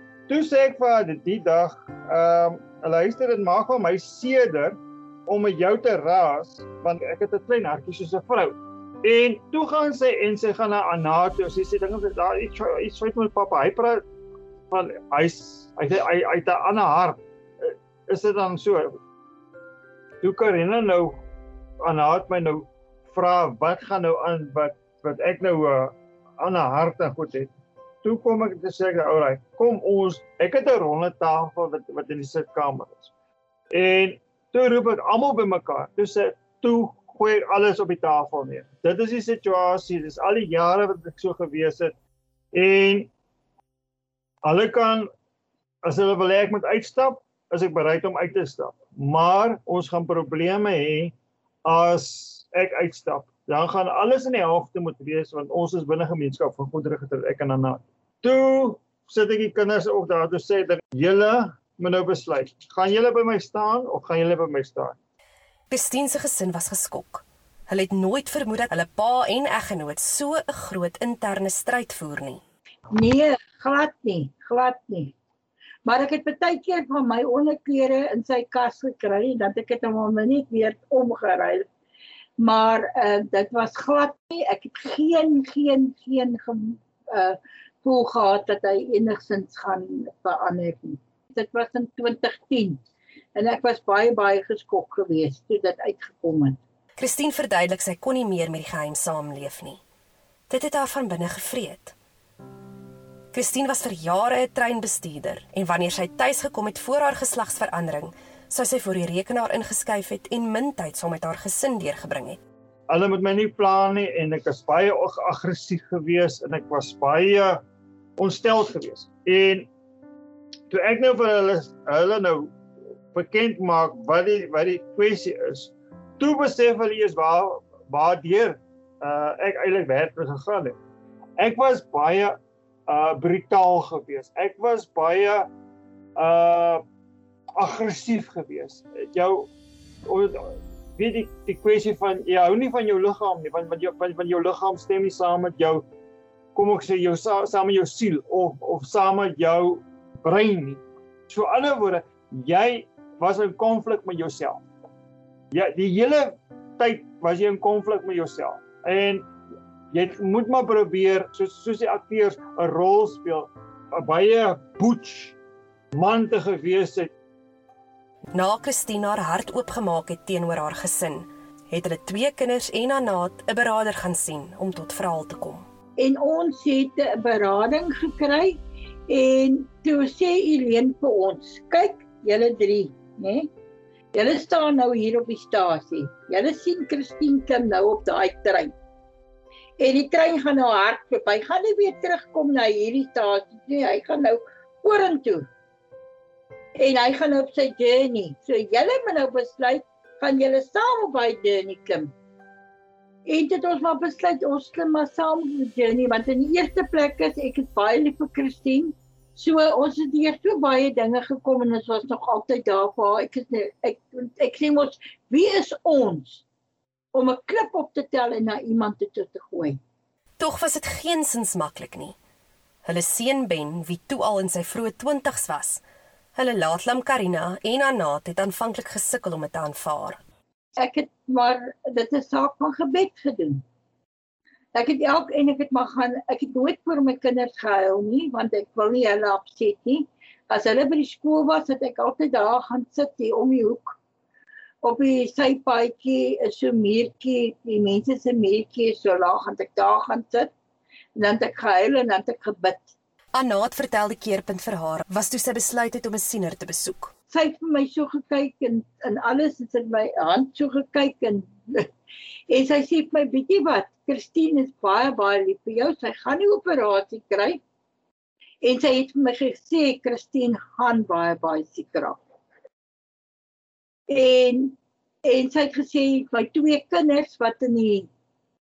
toe sê ek vir haar die dag, ehm um, luister dit maak van my seder om met jou te raas want ek het 'n klein hartjie soos 'n vrou. En toe gaan sy en sy gaan na Anato. Sy sê dinge vir daar iets iets met pappa hy praat van hy sê hy hy het 'n ander hart. Is dit dan so? Toe Karina nou Anaat my nou vra wat gaan nou aan wat wat ek nou 'n uh, ander hart en goed het. Toe kom ek te sê, "Alraai, kom ons, ek het 'n ronde tafel wat wat in die sitkamer is." En toe roep ek almal bymekaar. Toe sê toe gooi alles op die tafel neer. Dit is die situasie. Dis al die jare wat ek so gewees het. En hulle kan as hulle wil ek moet uitstap, as ek bereid om uit te stap. Maar ons gaan probleme hê as ek uitstap. Dan gaan alles in die helfte moet wees want ons is binne gemeenskap van goedere getrek ek en Anna. Toe sit ek die kinders ook daar toe sê dat julle moet nou besluit. Gaan julle by my staan of gaan julle by my staan? Christine se gesin was geskok. Hulle het nooit vermoed dat hulle pa en eggenoot so 'n groot interne stryd voer nie. Nee, glad nie, glad nie. Maar ek het baie keer van my onderklere in sy kas gekry dat ek dit hom net weer omgeruil. Maar uh dit was glad nie. Ek het geen geen geen ge, uh voel gehad dat hy enigsins gaan verander nie dit was in 2010 en ek was baie baie geskok geweest toe dit uitgekom het. Christine verduidelik sy kon nie meer met die geheim saamleef nie. Dit het haar van binne gevreet. Christine was vir jare 'n treinbestuurder en wanneer sy tuis gekom het voor haar geslagsverandering, sou sy voor die rekenaar ingeskuif het en min tyd saam met haar gesin deurgebring het. Hulle met my nie plan nie en ek was baie aggressief geweest en ek was baie ontsteld geweest. En toe ek nou vir hulle hulle nou bekend maak wat die wat die kwessie is. Toe besef hulle eers waar waar deur uh ek eintlik werk het gegaan het. Ek was baie uh brutaal geweest. Ek was baie uh aggressief geweest. Jou weet die die kwessie van jy hou nie van jou liggaam nie, want want jou want, want jou liggaam stem nie saam met jou kom ek sê jou saam met jou siel of of saam met jou brein nie. So ander woorde, jy was in konflik met jouself. Ja, die hele tyd was jy in konflik met jouself. En jy moet maar probeer soos soos die akteurs 'n rol speel, 'n baie butch man te gewees het Na Christina haar hart oopgemaak het teenoor haar gesin, het hulle twee kinders en Anaat 'n beraader gaan sien om tot verhaal te kom. En ons het 'n berading gekry en toe sê Eileen vir ons, kyk, julle drie, né? Julle staan nou hier op die stasie. Julle sien Christine klim nou op daai trein. En die trein gaan nou hard verby. Hy gaan nie weer terugkom na hierdie stasie nie. Hy gaan nou orentoe en hy gaan op sy journey. So julle moet nou besluit gaan julle saam op daai journey klim. En dit ons maar besluit ons klim maar saam die journey want in die eerste plek is ek is baie lief vir Christine. So ons het hier so baie dinge gekom en ons was nog altyd daar vir haar. Ek is nie, ek ek sê mos wie is ons om 'n klip op te tel en na iemand toe te gooi. Tog was dit geensins maklik nie. Hulle seun Ben, wie toe al in sy vroeë 20's was, Hulle laatlam Karina en Anat het aanvanklik gesukkel om dit te aanvaar. Ek het maar dit is saak van gebed gedoen. Ek het elk en ek het maar gaan ek het nooit vir my kinders gehuil nie want ek wil nie hulle opset nie. As hulle by die skool was, het ek altyd daar gaan sit hier om die hoek op die sypaadjie, is so muurtjie, die mense se muurtjie so laag en ek daar gaan sit. En dan het ek gehuil en dan het ek gebid. Anaat vertel die keerpunt vir haar was toe sy besluit het om 'n siener te besoek. Sy het vir my so gekyk en en alles het in my hand so gekyk en en sy sê vir my bietjie wat, Christine is baie baie lief vir jou. Sy gaan nie operasie kry. En sy het vir my gesê Christine gaan baie baie siek raak. En en sy het gesê my twee kinders wat in die